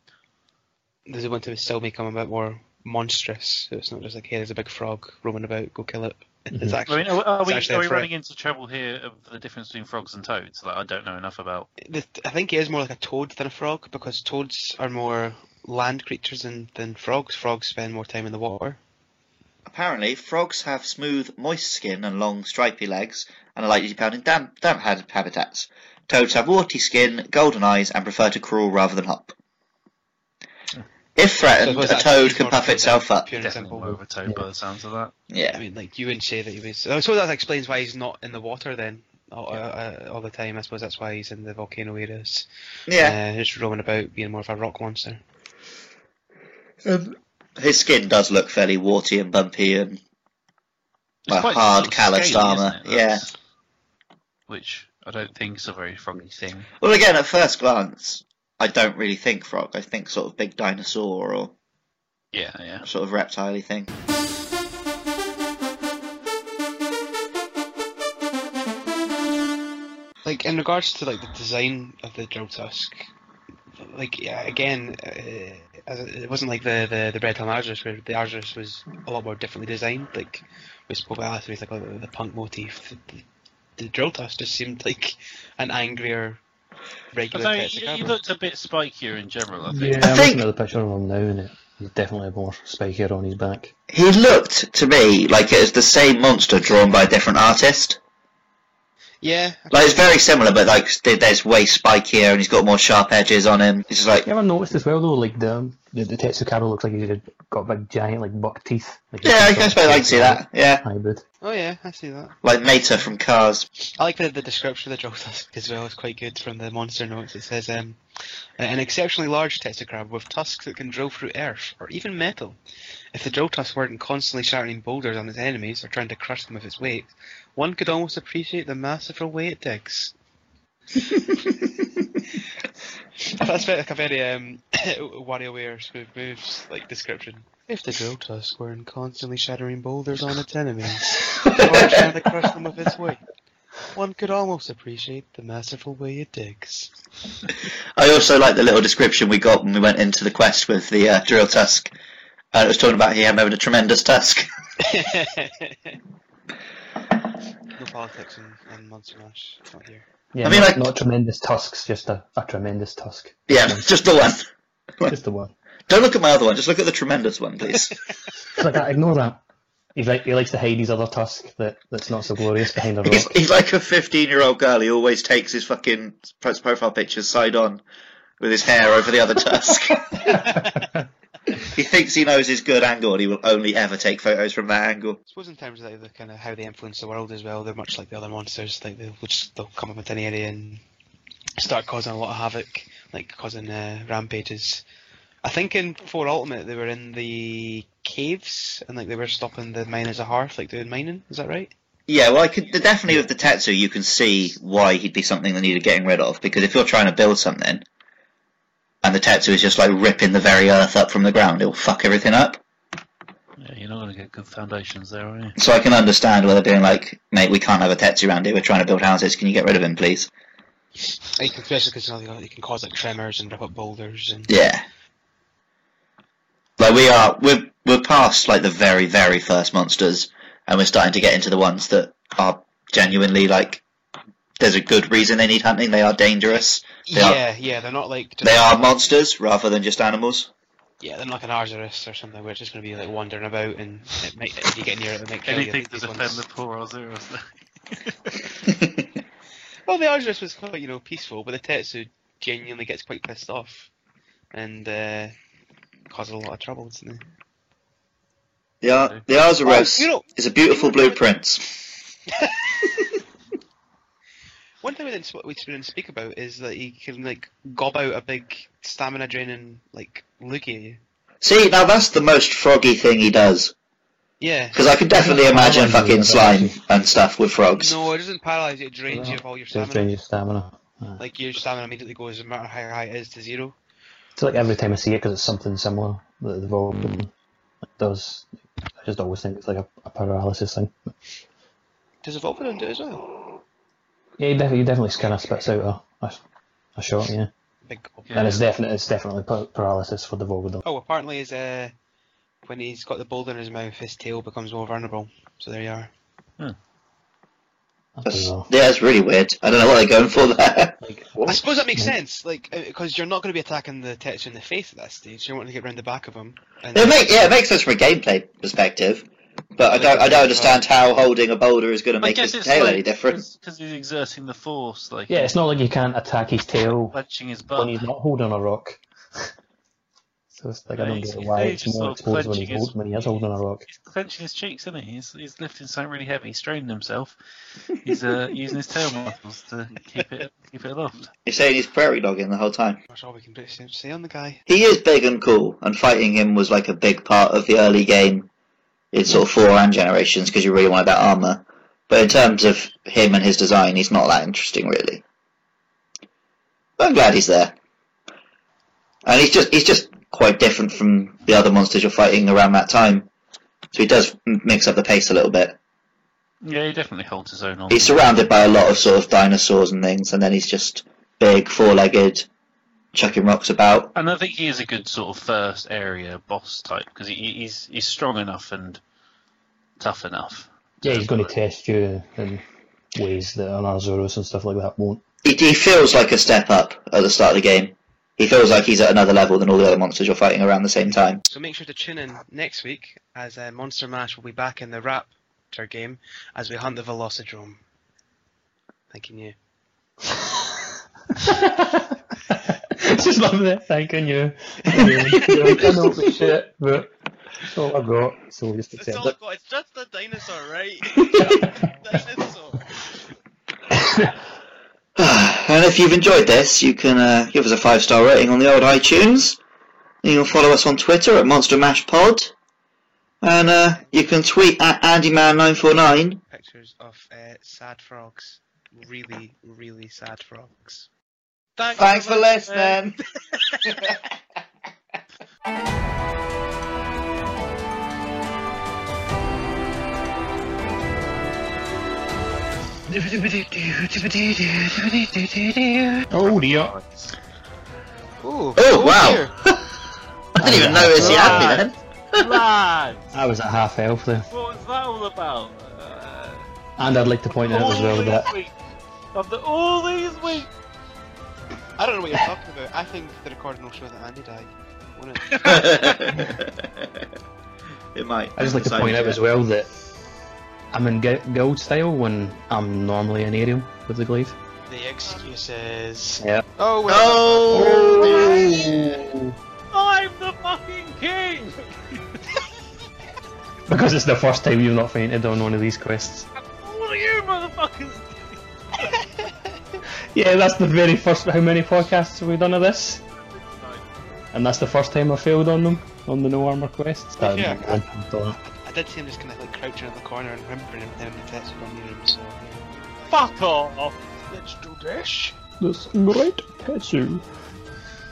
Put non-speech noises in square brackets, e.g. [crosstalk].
Does he want to still make him a bit more monstrous? So it's not just like, hey, there's a big frog roaming about, go kill it. It's Mhm. Mm-hmm. I actually mean, are, are it's we, actually are a we threat. running into trouble here of the difference between frogs and toads? Like, I don't know enough about. the, I think he is more like a toad than a frog because toads are more land creatures than, than frogs. Frogs spend more time in the water. Apparently, frogs have smooth, moist skin and long, stripy legs, and are likely to be found in damp, damp ha- habitats. Toads have warty skin, golden eyes, and prefer to crawl rather than hop. If Hmm. So I threatened, suppose a that's toad more can puff toad than itself up. Pure and Definitely simple. more of a toad by the sounds of that. I Yeah. mean, like you wouldn't say that he was. I suppose that explains why he's not in the water then all, uh, uh, all the time. I suppose that's why he's in the volcano areas, Yeah. uh, just roaming about, being more of a rock monster. His skin does look fairly warty and bumpy and It's Like quite hard sort of calloused scaly, armour, isn't it? yeah. That's- Which I don't think is a very froggy thing. Well, again, at first glance, I don't really think frog. I think sort of big dinosaur or Yeah, yeah. sort of reptile thing. Like in regards to like the design of the drill tusk, like yeah, again, uh, as it it wasn't like the the the Red Helm Argus where the Argus was a lot more differently designed. Like we spoke about last week, like oh, the, the punk motif. The, the, the drill tusk just seemed like an angrier But regular. no, Tetsu you, you Kabra. looked a bit spikier in general, I think. Yeah, I I'm think- looking at the picture of him now, and it, he's definitely more spikier on his back. He looked to me like it was the same monster drawn by a different artist. Yeah, Like it's very similar, but like th- there's way spikier and he's got more sharp edges on him. He's just like You ever noticed as well though, like the the, the Tetsukaro looks like he's got big giant like buck teeth. Like Yeah, I guess I like to see that. Yeah, Hybrid. Oh yeah, I see that. like Mata from Cars. I like the, the description of the Joltusk as well. It's quite good from the monster notes. It says, um, an exceptionally large testacrab with tusks that can drill through earth or even metal. If the Joltusk weren't constantly shattering boulders on its enemies or trying to crush them with its weight, one could almost appreciate the masterful way it digs. That's a bit like a very um, [coughs] WarioWare smooth moves like description. If the Joltusk weren't constantly shattering boulders on its enemies or trying to crush them with its weight. One could almost appreciate the masterful way it [laughs] digs. I also like the little description we got when we went into the quest with the uh, drill tusk. And it was talking about him having a tremendous tusk. [laughs] no politics in, in Monster Mash. Not here. Yeah, I mean, not, like- not tremendous tusks, just a, a tremendous tusk. yeah, just the one. Just the one. Don't look at my other one. Just look at the tremendous one, [laughs] please. Like that, ignore that. He's like, he likes to hide his other tusk that, that's not so glorious behind [laughs] a rock. he's, he's like a fifteen-year-old girl. He always takes his fucking pros- profile pictures side on, with his hair over the other [laughs] tusk. he thinks he knows his good angle, and he will only ever take photos from that angle. I suppose in terms of like, the kind of how they influence the world as well, they're much like the other monsters. Like they'll they'll just they'll come up with an area and start causing a lot of havoc, like causing uh, rampages. I think in Four Ultimate they were in the caves and like they were stopping the miners of Hearth, like doing mining. Is that right? Yeah, well, I could definitely with the Tetsu, you can see why he'd be something that needed getting rid of. Because if you're trying to build something, and the Tetsu is just like ripping the very earth up from the ground, it'll fuck everything up. Yeah, you're not going to get good foundations there, are you? So I can understand why they're being like, mate, we can't have a Tetsu around here. We're trying to build houses. Can you get rid of him, please? Like, especially because you know, it can cause like tremors and rip up boulders and Yeah. Like we are, we're we're past like the very very first monsters, and we're starting to get into the ones that are genuinely like. There's a good reason they need hunting. They are dangerous. They are- yeah, yeah, they're not like just, They are monsters rather than just animals. yeah, they're not like an Arceus or something where it's just going to be like wandering about and it might, if you get near it, it might kill you. Anything Like, that's these offend ones- the poor Ozeros. Well, the Arceus was quite you know peaceful, but the Tetsu genuinely gets quite pissed off and uh, causes a lot of trouble, doesn't it? The Ar- the Oh, you Azuros know- is a beautiful blueprint. One thing we didn't, sp- we didn't speak about is that he can like gob out a big stamina draining like loogie at you. See, now that's the most froggy thing he does. Yeah. Because I could definitely imagine I'll do fucking that. slime and stuff with frogs. No, it doesn't paralyze you. It drains you of all your Just stamina. drains your stamina. Aye. Like your stamina immediately goes, no matter how high it is, to zero. So like every time I see it, because it's something similar that they've all been, Hmm. it does. I just always think it's like a, a paralysis thing. Does Evolvadon do it as well? Yeah, he definitely, he definitely kind of spits out a, a, a shot, yeah. Big gob. Yeah. And it's definitely it's definitely pa- paralysis for the Volgodon. Oh, apparently his uh, when he's got the boulder in his mouth, his tail becomes more vulnerable. So there you are. I don't That's, know. yeah, it's really weird. I don't know what they're going for [laughs] there. Like, I What? suppose that makes sense, like because you're not going to be attacking the Tetsu in the face at that stage. You're wanting to get round the back of him. And It make, yeah, it makes sense from a gameplay perspective, but I don't, I don't understand how holding a boulder is going to I make guess his it's tail any different. Because he's exerting the force, like yeah, it's not like you can't attack his tail clenching his when butt. he's not holding a rock. [laughs] so it's like I Yeah, don't he's- get he's why really it's just more sort of exposed when, clenching he's his- hold, when he is holding a rock. He's clenching his cheeks, isn't he? He's, he's lifting something really heavy. He's straining himself. He's uh, using his tail muscles to keep it keep it aloft. You're saying he's prairie dogging the whole time. that's all we can pretty much say on the guy. He is big and cool, and fighting him was like a big part of the early game in sort of four and generations because you really wanted that armor. But in terms of him and his design, he's not that interesting really. But I'm glad he's there, and he's just he's just quite different from the other monsters you're fighting around that time. So he does m- mix up the pace a little bit. [laughs] Yeah, he definitely holds his own. On He's surrounded by a lot of sort of dinosaurs and things, and then he's just big, four-legged, chucking rocks about. And I think he is a good sort of first area boss type because he, he's he's strong enough and tough enough. Yeah, he's going to test you in ways that on Arzuros and stuff like that won't. [laughs] He, he feels like a step up at the start of the game. He feels like he's at another level than all the other monsters you're fighting around the same time. [sighs] So make sure to tune in next week as uh, Monster Mash will be back in the Raptor game as we hunt the Velocidrome. Thanking you. just love that. Thanking you. And you're like, I know it's shit, but it's all I've got, so just It's accept all it. I've got. It's just the dinosaur, right? [laughs] dinosaur. and if you've enjoyed this, you can uh, give us a five star rating on the old iTunes. You can follow us on Twitter at Monster Mash Pod, and uh, you can tweet at AndyMan949. Pictures of uh, sad frogs. Really, really sad frogs. Thanks, Oh dear. Ooh, Oh wow! [laughs] I didn't even notice you had me then. Lads! I was at half health there. What was that all about? Uh, Oh, And I'd like to point out as well that After all these weeks, I don't know what you're talking about. I think the recording will show that Andy died. Won't it? [laughs] it might. I just like to So, point out yeah. as well that I'm in gu- guild style when I'm normally in aerial with the glaive. [laughs] The excuses. Yeah. Oh well. Oh! I'm the fucking king! [laughs] Because it's the first time you've not fainted on one of these quests. All you motherfuckers! [laughs] Yeah, that's the very first. How many podcasts have we done of this? And that's the first time I failed on them on the no armor quests. Um, Yeah. and I've done it. I did see him just kind of like crouching in the corner and whimpering and then the test on near him. So Fuck off! Let's do this! This great Tetsu.